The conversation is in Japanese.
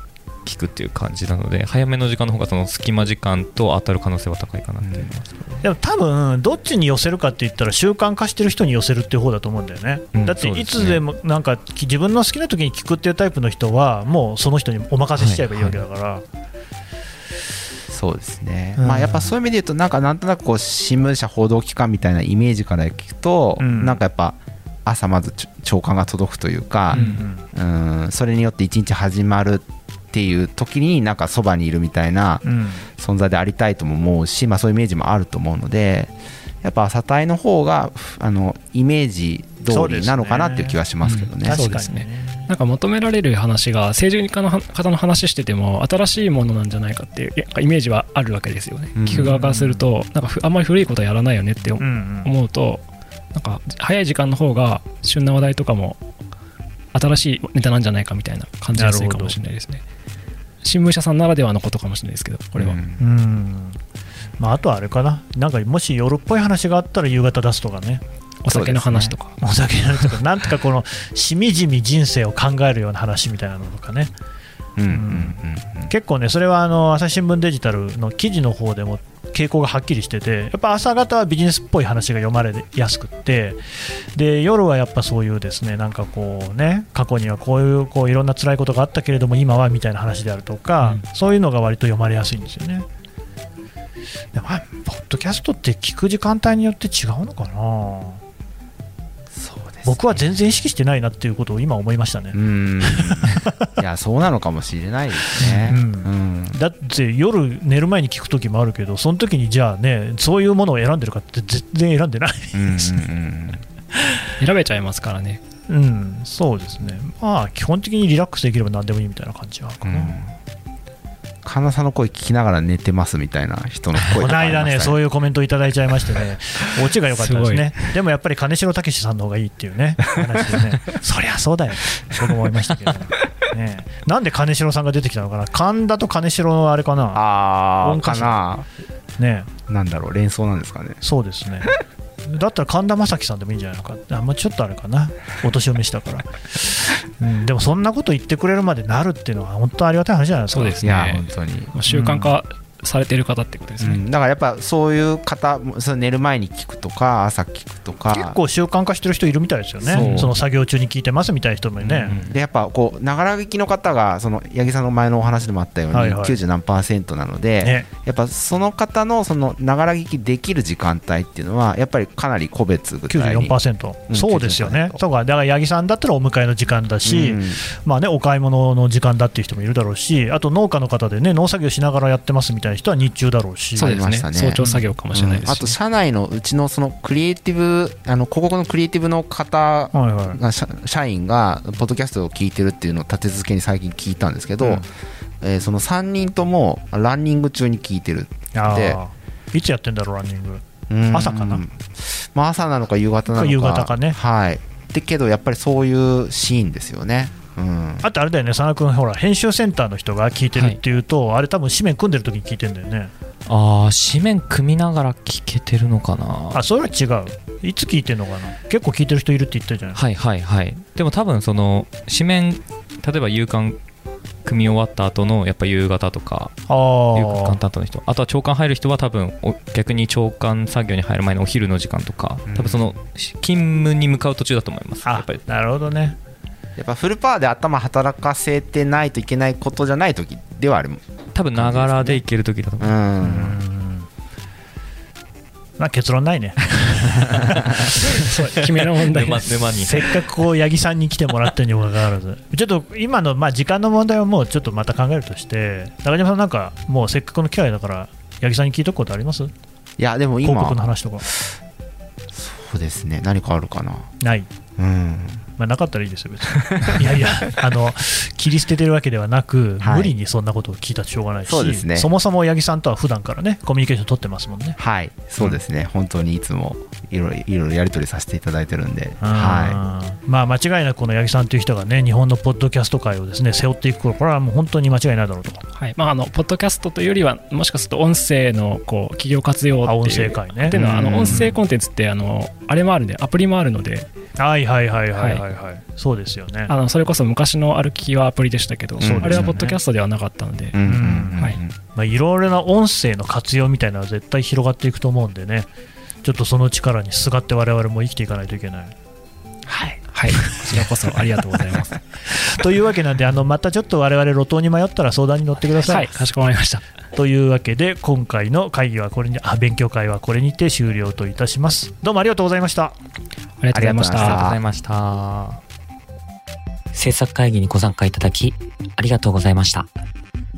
聞くっていう感じなので早めの時間の方がその隙間時間と当たる可能性は高いかなって思います、でも多分どっちに寄せるかって言ったら習慣化してる人に寄せるっていう方だと思うんだよね、うんだってそういですねつでもなんかき自分の好きな時に聞くっていうタイプの人はもうその人にお任せしちゃえばいいわけだから、そうですね、うんまあやっぱそういう意味で言うとなんかなんとなくこう新聞社報道機関みたいなイメージから聞くと、うんなんかやっぱ朝まずちょ朝刊が届くというか、うん、それによって一日始まるっていう時になんかそばにいるみたいなうんうん存在でありたいとも思うし、まあ、そういうイメージもあると思うのでやっぱ朝体の方がふあのイメージ通りなのかなっていう気はしますけどね。確そうでかすにねねなんか求められる話が政治家の方の話してても新しいものなんじゃないかっていういやイメージはあるわけですよね、うん聞く側からするとなんかふあんまり古いことはやらないよねってうんうん思うとなんか早い時間の方が旬な話題とかも新しいネタなんじゃないかみたいな感じやすいかもしれないですね新聞社さんならではのことかもしれないですけどこれは、うんうんまあ、あとはあれかな、なんかもし夜っぽい話があったら夕方出すとかね、 お酒の話とか、お酒になるとか、なんとかこのしみじみ人生を考えるような話みたいなのとかね、うんうん結構ね、それはあの朝日新聞デジタルの記事の方でも傾向がはっきりしてて、やっぱ朝方はビジネスっぽい話が読まれやすくって、で夜はやっぱそういうですね、なんかこうね、過去にはこういうこういろんな辛いことがあったけれども、今はみたいな話であるとか、そういうのが割と読まれやすいんですよね。でも、まあポッドキャストって聞く時間帯によって違うのかな、そうです僕は全然意識してないなっていうことを今思いましたね。うんいやそうなのかもしれないですねううんん、だって夜寝る前に聞く時もあるけどその時にじゃあねそういうものを選んでるかって全然選んでないうんうんうん選べちゃいますからね、うんそうですねまあ基本的にリラックスできれば何でもいいみたいな感じはあるかうな、ん神田さんの声聞きながら寝てますみたいな人の声この間ね、そういういうコメントをいただいちゃいましてね、オチが良かったですね、でもやっぱり金城武さんの方がいいっていうね、話でね、そりゃそうだよ、そう思いましたけどね、ねえなんで金城さんが出てきたのかな、神田と金城のあれかな、あ音あ歌か手なねえなんだろう連想なんですかねそうですね。 だったら神田正輝さんでもいいんじゃないのかあんまあちょっとあれかな、お年を召した から、うん、でもそんなこと言ってくれるまでなるっていうのは、本当ありがたい話じゃないですか、そうですいやね本、当にまあ習慣化されてる方ってことですね、うんだからやっぱそういう方その寝る前に聞くとか朝聞くとか結構習慣化してる人いるみたいですよそね、うその作業中に聞いてますみたいな人もね、でやっぱこうながら聞きの方がその八木さんの前のお話でもあったようにはいはい90何パーセントなので、ねやっぱその方のそのながら聞きできる時間帯っていうのはやっぱりかなり個別具体に94%、うんそうですよね、 94%そうか、だから八木さんだったらお迎えの時間だし、うんまあね、お買い物の時間だっていう人もいるだろうし、あと農家の方でね、農作業しながらやってますみたいな人は日中だろうし、そうでありすまねしたね早朝作業かもしれないですし、あと社内のうちのそのクリエイティブあの広告のクリエイティブの方はいはい、が社社員がポッドキャストを聞いてるっていうのを立て続けに最近聞いたんですけど、うんえーその3人ともランニング中に聞いてるあでーいつやってんだろう、ランニング。うん朝かなまあ朝なのか夕方なのか夕方かねはいでけどやっぱりそういうシーンですよねうんあとあれだよね、佐野君、ほら、編集センターの人が聞いてるっていうと、あれ、多分紙面組んでる時に聞いてんだよね。ああ紙面組みながら聞けてるのかなあ、それは違う。いつ聞いてんのかな結構聞いてる人いるって言ったじゃないはいはいはいでも多分その紙面例えば夕刊組み終わった後のやっぱ夕方とかあ夕刊ー担当の人あとは朝刊入る人は多分お逆に朝刊作業に入る前のお昼の時間とか多分そのし勤務に向かう途中だと思いますやあっぱりなるほどね。やっぱフルパワーで頭働かせてないといけないことじゃない時ではある多分ながらで行ける時だと思うう、んまあ、結論ないね。そう決めの問題 沼沼にせっかくこう八木さんに来てもらってるにもかかわらず、ちょっと今のまあ時間の問題はもうちょっとまた考えるとして、中島さん、なんかもうせっかくの機会だから、八木さんに聞いとくことありますいやでも広告今の話とか。そうですね何かあるかなない。うんまあ、なかったらいいですよ、別に。いやい や、あの切り捨ててるわけではなく、はい無理にそんなことを聞いたってしょうがないし、そうですねもそも八木さんとは普段からね、コミュニケーション取ってますもんね。はいそうですね、本当にいつもいろいろいろいろやり取りさせていただいてるんでははいまあ、間違いなくこの八木さんという人がね、日本のポッドキャスト界をですね背負っていく頃、これはもう本当に間違いないだろうと、 はいまあ、あのポッドキャストというよりはもしかすると音声のこう企業活用あっ音てい声う界ねっていう。のはあうんの音声コンテンツってあのあれもあるんでアプリもあるのではいはいはいはいはい、はい、そうですよね。あのそれこそ昔の歩きはアプリでしたけそうど、ですよねあれはポッドキャストではなかったのでい、うんうんうんはいまあ、いろいろな音声の活用みたいなのは絶対広がっていくと思うんでね、ちょっとその力にすがって我々も生きていかないといけない。はい、はい、こちらこそありがとうございます というわけなんで、あのまたちょっと我々路頭に迷ったら相談に乗ってくださはいかしこまりましたというわけで今回の会議はこれにあ勉強会はこれにて終了といたしますどうもありがとうございましたありがとうございましありがとうございましたありがとうございました制作会議にご参加いただき、ありがとうございました。